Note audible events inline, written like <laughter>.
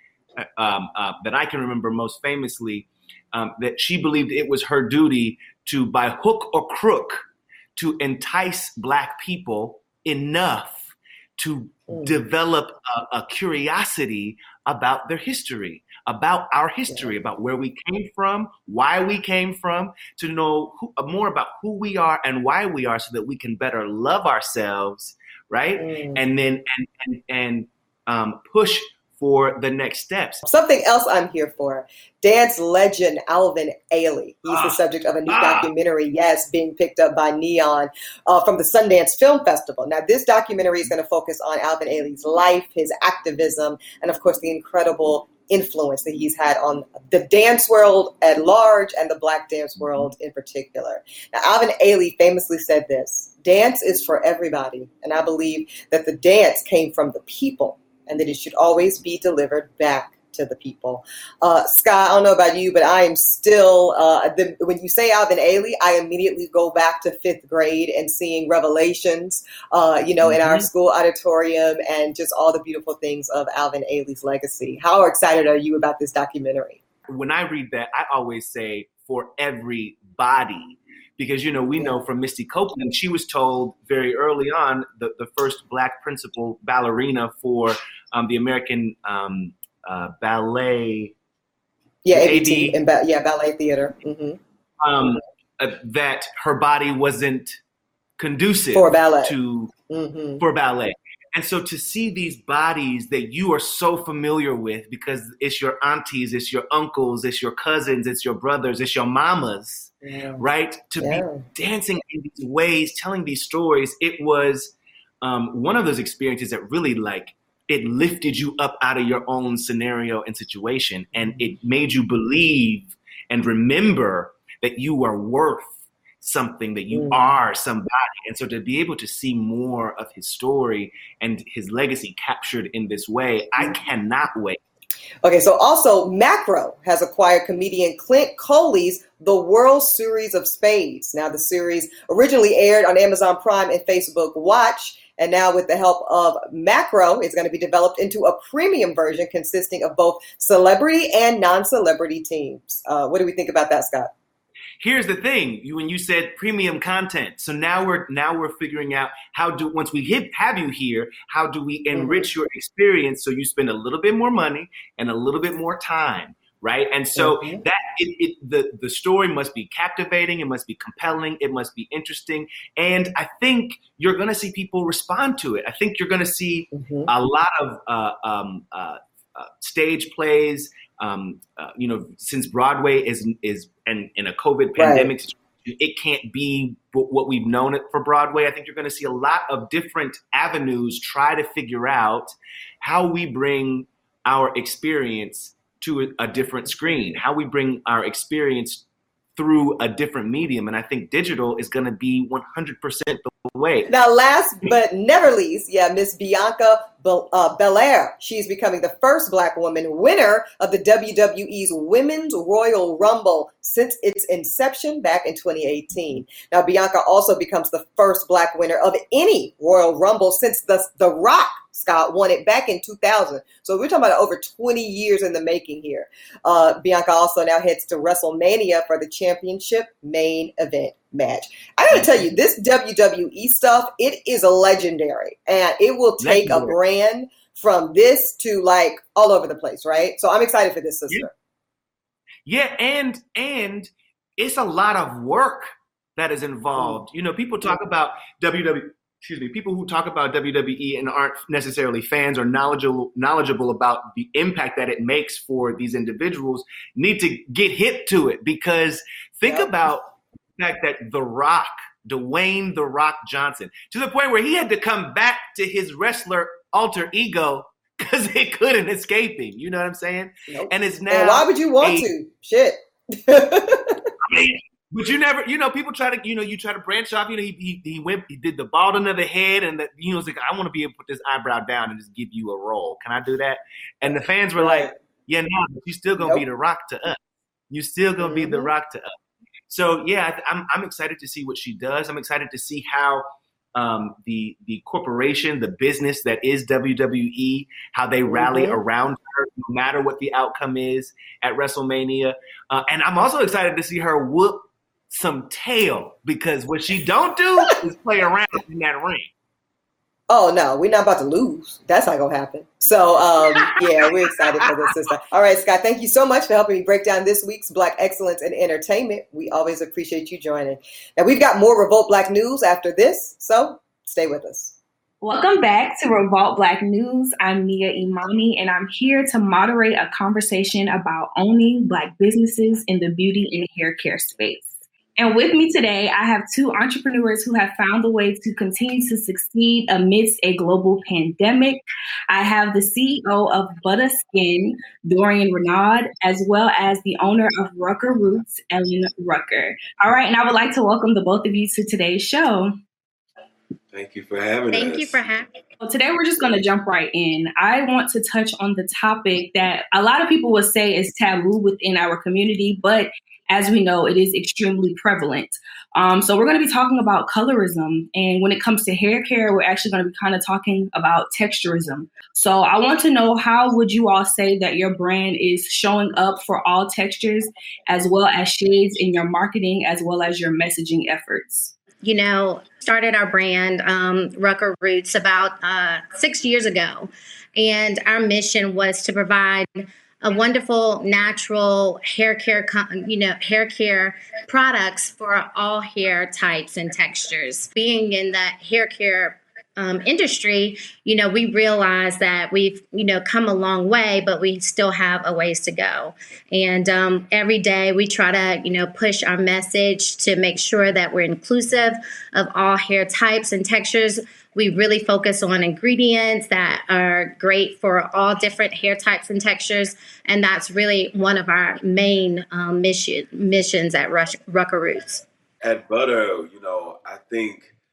uh, um, uh, that I can remember most famously um, that she believed it was her duty to, by hook or crook, to entice Black people enough to develop a, a curiosity about their history, about our history, about where we came from, why we came from, to know who, uh, more about who we are and why we are, so that we can better love ourselves, right? And then and and, and um, push for the next steps. Something else I'm here for. Dance legend Alvin Ailey. He's the subject of a new Ah. documentary, yes, being picked up by Neon uh, from the Sundance Film Festival. Now, this documentary is going to focus on Alvin Ailey's life, his activism, and of course, the incredible influence that he's had on the dance world at large and the black dance mm-hmm. world in particular. Now, Alvin Ailey famously said this dance is for everybody. And I believe that the dance came from the people and that it should always be delivered back to the people. Uh, Scott, I don't know about you, but I am still, uh, the, when you say Alvin Ailey, I immediately go back to fifth grade and seeing Revelations, uh, you know, in our Mhm. school auditorium and just all the beautiful things of Alvin Ailey's legacy. How excited are you about this documentary? when I read that, I always say for everybody. Because you know, we know from Misty Copeland, she was told very early on the, the first black principal ballerina for um, the American um, uh, ballet Yeah, AD. ABT, and ba- yeah, ballet theater. hmm um, uh, that her body wasn't conducive For ballet. to hmm for ballet. And so to see these bodies that you are so familiar with because it's your aunties, it's your uncles, it's your cousins, it's your brothers, it's your mamas, Yeah. right? To Yeah. be dancing in these ways, telling these stories, it was um, one of those experiences that really like it lifted you up out of your own scenario and situation, and it made you believe and remember that you are worth something, that you Mm. are somebody. And so to be able to see more of his story and his legacy captured in this way, I cannot wait. Okay, so also Macro has acquired comedian Clint Coley's The World Series of Spades. Now, the series originally aired on Amazon Prime and Facebook Watch, and now with the help of Macro, it's going to be developed into a premium version consisting of both celebrity and non-celebrity teams. Uh, what do we think about that, Scott? Here's the thing: you when you said premium content, so now we're now we're figuring out how do once we hit, have you here, how do we enrich your experience so you spend a little bit more money and a little bit more time, right? And so Mhm. that it, it the the story must be captivating, it must be compelling, it must be interesting, and I think you're going to see people respond to it. I think you're going to see Mhm. a lot of uh, um, uh, uh, stage plays. Um, uh, you know, since Broadway is is and in a COVID pandemic, situation, it can't be what we've known it for Broadway. I think you're going to see a lot of different avenues try to figure out how we bring our experience to a, different screen, how we bring our experience through a different medium, and I think digital is going to be 100% the way. Now, last but never least, yeah, Miss Bianca Bel- uh, Belair. She's becoming the first Black woman winner of the WWE's Women's Royal Rumble since its inception back in 2018. Now, Bianca also becomes the first Black winner of any Royal Rumble since the The Rock Scott won it back in 2000. So we're talking about over 20 years in the making here. Uh, Bianca also now heads to WrestleMania for the championship main event match. I gotta tell you, this WWE stuff, it is legendary. And it will take a brand from this to like all over the place, right? So I'm excited for this sister. Yeah, and and it's a lot of work that is involved. You know, people talk about WWE. Excuse me. People who talk about WWE and aren't necessarily fans or knowledgeable knowledgeable about the impact that it makes for these individuals need to get hip to it because think about the fact that The Rock, Dwayne The Rock Johnson, to the point where he had to come back to his wrestler alter ego <laughs> because they couldn't escape him. You know what I'm saying? Nope. And it's now. And why would you want a- to? Shit. <laughs> But you never, you know, people try to, you know, you try to branch off. You know, he he, he went, he did the balding of the head, and that, you know, was like, I want to be able to put this eyebrow down and just give you a role. Can I do that? And the fans were like, Yeah, no, you still gonna be the Rock to us. You're still gonna be the Mhm. Rock to us. So yeah, I, I'm I'm excited to see what she does. I'm excited to see how um, the the corporation, the business that is WWE, how they rally Mhm. around her, no matter what the outcome is at WrestleMania. Uh, and I'm also excited to see her whoop some tail because what she don't do is play around in that ring. Oh no, we're not about to lose. That's not gonna happen. So um, yeah, we're excited for this sister. All right, Scott, thank you so much for helping me break down this week's Black Excellence in Entertainment. We always appreciate you joining. Now we've got more Revolt Black news after this, so stay with us. Welcome back to Revolt Black News. I'm Nia Imani, and I'm here to moderate a conversation about owning Black businesses in the beauty and hair care space. And with me today, I have two entrepreneurs who have found a way to continue to succeed amidst a global pandemic. I have the CEO of Buttah Skin, Dorion Renaud, as well as the owner of Rucker Roots, Ellen Rucker. All right, and I would like to welcome the both of you to today's show. Thank you for having Thank us. Thank you for having. Well, today we're just going to jump right in. I want to touch on the topic that a lot of people would say is taboo within our community, but as we know, it is extremely prevalent. Um, so we're going to be talking about colorism, and when it comes to hair care, we're actually going to be kind of talking about texturism. So I want to know how would you all say that your brand is showing up for all textures, as well as shades in your marketing, as well as your messaging efforts. You know, started our brand, um, Rucker Roots, about uh, six years ago. And our mission was to provide a wonderful natural hair care, you know, hair care products for all hair types and textures. Being in the hair care um, industry, you know, we realize that we've, you know, come a long way, but we still have a ways to go. And um, every day we try to, you know, push our message to make sure that we're inclusive of all hair types and textures. We really focus on ingredients that are great for all different hair types and textures, and that's really one of our main um, mission missions at Rush, Rucker Roots. At Butter, you know, I think,